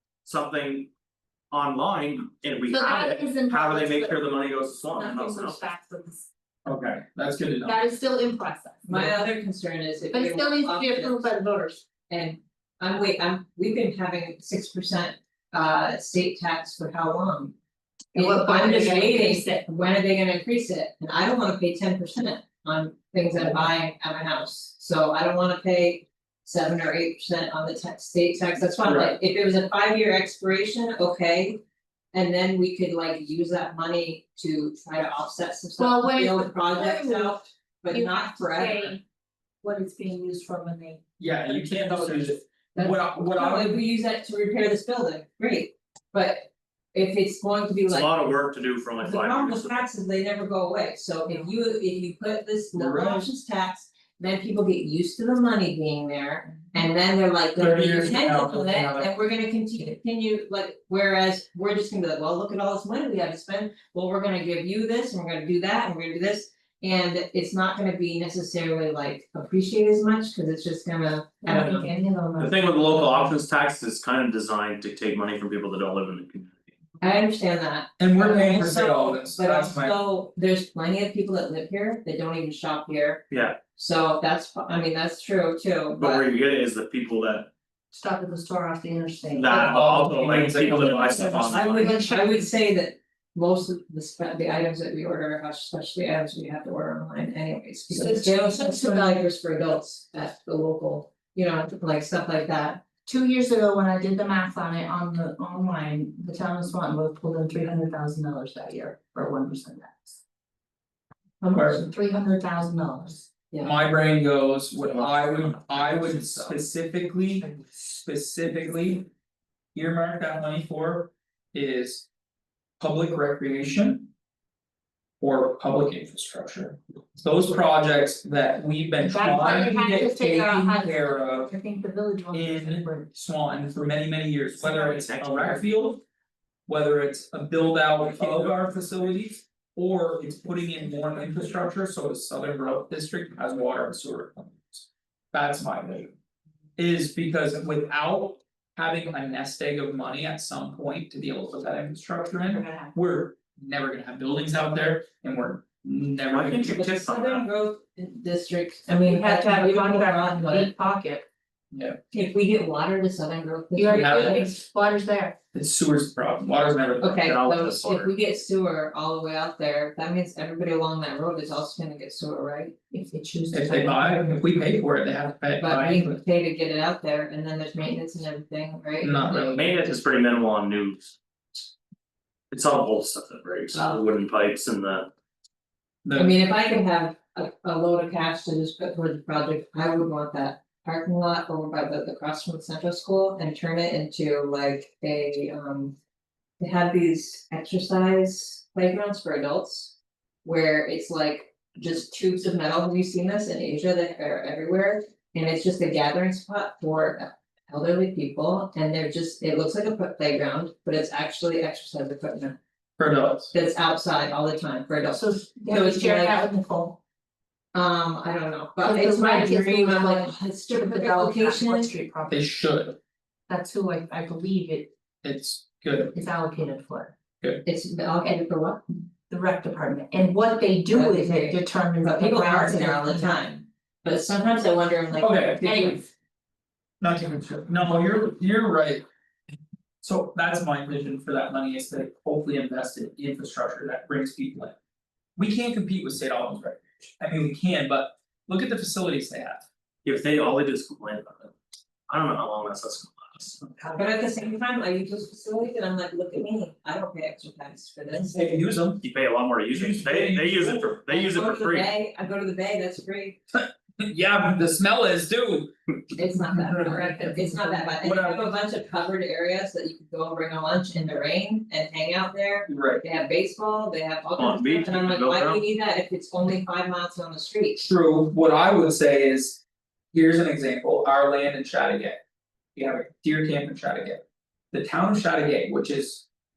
something online and we So have that it, is in how do they progress, make but sure the money goes to Swan and Nothing not was Sound? back from this. Okay, that's good to know. That is still in process. My other concern is if But it they still were needs to be approved by the voters. and I'm wait, I'm, we've been having six percent uh state tax for how long? And what And point I'm are they just gonna waiting, increase it? when are they gonna increase it? And I don't wanna pay ten percent on things I'm buying at my house, so I don't wanna pay. Seven or eight percent on the tax, state tax, that's why I'm like, if it was a five-year expiration, okay. And then we could like use that money to try to offset some Well, stuff, when build projects approved, out, but You not have to forever. say What it's being used for when they. Yeah, you can't just use it. That's- What I what No, I if we use that to repair this building, great, but if it's going to be It's a like, lot of work to do for the only five problem with years. taxes, they never go away, so if you, if you put this no Right. options tax. Then people get used to the money being there, and then they're like, they're Thirty years from now, content they'll with it, have it. and we're gonna continue, continue, like, whereas. We're just gonna be like, well, look at all this money we have to spend, well, we're gonna give you this, and we're gonna do that, and we're gonna do this. And it's not gonna be necessarily like appreciated as much, cause it's just gonna, I don't know. think any of them The are. thing with the local options tax is kind of designed to take money from people that don't live in the community. I understand that. and we're but paying for also- shit all this, that's But my, also, there's plenty of people that live here that don't even shop here. Yeah. So that's, I mean, that's true too, But but where you get it is the people that Stop at the store off the interstate. that all also the like things that people go that buy into stuff the- I online. would, I would say that. Most of the spe- the items that we order, especially items we have to order online anyways, because they don't have some diapers for adults at the local. You know, like stuff like that, Two years ago, when I did the math on it on the online, the town of Swanton was pulled in three hundred thousand dollars that year for one percent tax. How Where? much? Three hundred thousand dollars. my brain goes, what I would, I would specifically, specifically. Earmark that money for is public recreation. Or public infrastructure, those projects that we've been That's why trying we to have to get figure out taken how to- care of. I think the village will. in Swan for many, many years, whether it's a Exactly. rec field. Whether it's a build out of our facilities, or it's putting in more infrastructure, so the Southern Grove District has water and sewer. companies. That's my way. Is because without having a nest egg of money at some point to be able to put that infrastructure in, we're never gonna have buildings out there and we're never Why gonna. can't you but the tip on Southern that? Growth District, I And we mean, have to have a we don't contract want, on but deep pocket. if we get water to Southern Growth. You already have did it. it, water's there. The sewer's the problem, water's never. the Okay, Get out with this so if water. we get sewer all the way out there, that means everybody along that road is also gonna get sewer, right? If they choose to. If they buy, it, if we pay for it, they have to pay. But buy we it, but- pay to get it out there and then there's maintenance and everything, right? Not really. Maintenance is pretty minimal on news. It's all the whole stuff that breaks, the Oh. wooden pipes and the, I The, mean, if I could have a a load of cash to just put towards the project, I would want that parking lot over by the the cross from the central school and turn it into like a um. They have these exercise playgrounds for adults where it's like just tubes of metal. Have you seen this in Asia? They are everywhere. And it's just a gathering spot for elderly people and they're just, it looks like a playground, but it's actually exercise equipment for adults, that's outside all the time for adults. So they would share that with Nicole. Um, I don't know, But but the it's my rent is dream, going I'm like, up. "Oh, it's stupid Typical allocation, West Street they property. should, That's who I I believe it it's good, is allocated for, it's allocated for what, the rec department, and what they do with it Okay. determines the but people are grounds in and there all the everything. time. But sometimes I wonder, I'm like. okay, Anyways, not to confuse, no, you're, you're right. So that's my vision for that money is to hopefully invest in infrastructure that brings people in. We can't compete with state Allen's recreation, I mean, we can, but look at the facilities they have. if they, all they do is complain about it. I don't know how long that's gonna last. But at the same time, I use those facilities and I'm like, look at me, I don't pay extra tax for this. They can use them. You pay a lot more to use it, they they use it for, they use it for free. I go to the bay, I go to the bay, that's free, Yeah, the smell is dude, it's not that bad, it's not that bad, and they have a bunch of covered areas that you could go and bring a lunch in the rain and hang out there. right, They have baseball, they have all Long kinds of Beach, stuff, and you can I'm like, go why do down. we need that if it's only five miles on the street? True, what I would say is, here's an example, our land in Chattagat. We have a deer camp in Chattagat. The town of Chattagat, which is.